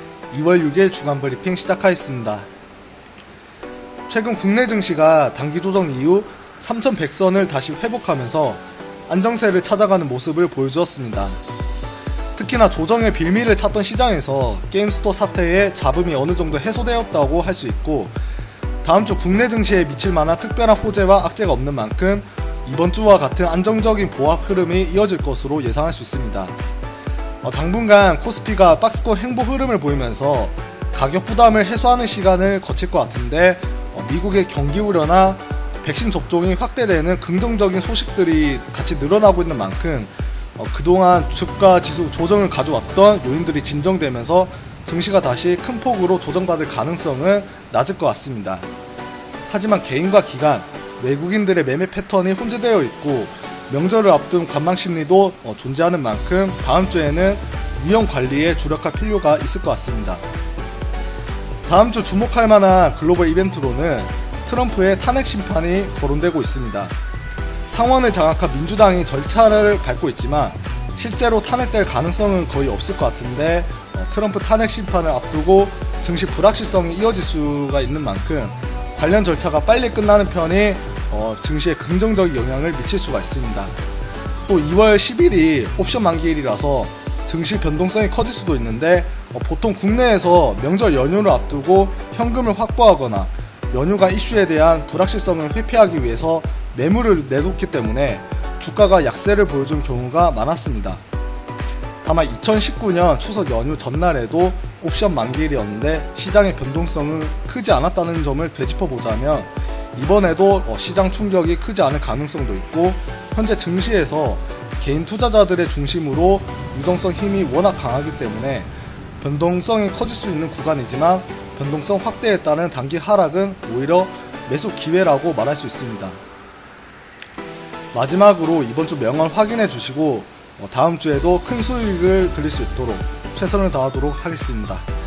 2월 6일 주간 브리핑 시작하겠습니다. 최근 국내 증시가 단기 조정 이후 3,100선을 다시 회복하면서 안정세를 찾아가는 모습을 보여주었습니다. 특히나 조정의 빌미를 찾던 시장에서 게임스토어 사태의 잡음이 어느 정도 해소되었다고 할 수 있고 다음 주 국내 증시에 미칠 만한 특별한 호재와 악재가 없는 만큼 이번 주와 같은 안정적인 보합 흐름이 이어질 것으로 예상할 수 있습니다. 어, 당분간 코스피가 박스권 행보 흐름을 보이면서 가격 부담을 해소하는 시간을 거칠 것 같은데 어, 미국의 경기 우려나 백신 접종이 확대되는 긍정적인 소식들이 같이 늘어나고 있는 만큼 어, 그동안 주가 지수 조정을 가져왔던 요인들이 진정되면서 증시가 다시 큰 폭으로 조정받을 가능성은 낮을 것 같습니다. 하지만 개인과 기관, 외국인들의 매매 패턴이 혼재되어 있고 명절을 앞둔 관망 심리도 어, 존재하는 만큼 다음 주에는 위험 관리에 주력할 필요가 있을 것 같습니다. 다음 주 주목할 만한 글로벌 이벤트로는 트럼프의 탄핵 심판이 거론되고 있습니다. 상원을 장악한 민주당이 절차를 밟고 있지만 실제로 탄핵될 가능성은 거의 없을 것 같은데 어, 트럼프 탄핵 심판을 앞두고 증시 불확실성이 이어질 수가 있는 만큼 관련 절차가 빨리 끝나는 편이 어, 증시에 긍정적인 영향을 미칠 수가 있습니다. 또 2월 10일이 옵션 만기일이라서 증시 변동성이 커질 수도 있는데 어, 보통 국내에서 명절 연휴를 앞두고 현금을 확보하거나 연휴간 이슈에 대한 불확실성을 회피하기 위해서 매물을 내놓기 때문에 주가가 약세를 보여준 경우가 많았습니다. 다만 2019년 추석 연휴 전날에도 옵션 만기일이었는데 시장의 변동성은 크지 않았다는 점을 되짚어 보자면 이번에도 어, 시장 충격이 크지 않을 가능성도 있고 현재 증시에서 개인 투자자들의 중심으로 유동성 힘이 워낙 강하기 때문에 변동성이 커질 수 있는 구간이지만 변동성 확대에 따른 단기 하락은 오히려 매수 기회라고 말할 수 있습니다. 마지막으로 이번 주 명언 확인해 주시고 어, 다음 주에도 큰 수익을 드릴 수 있도록 최선을 다하도록 하겠습니다.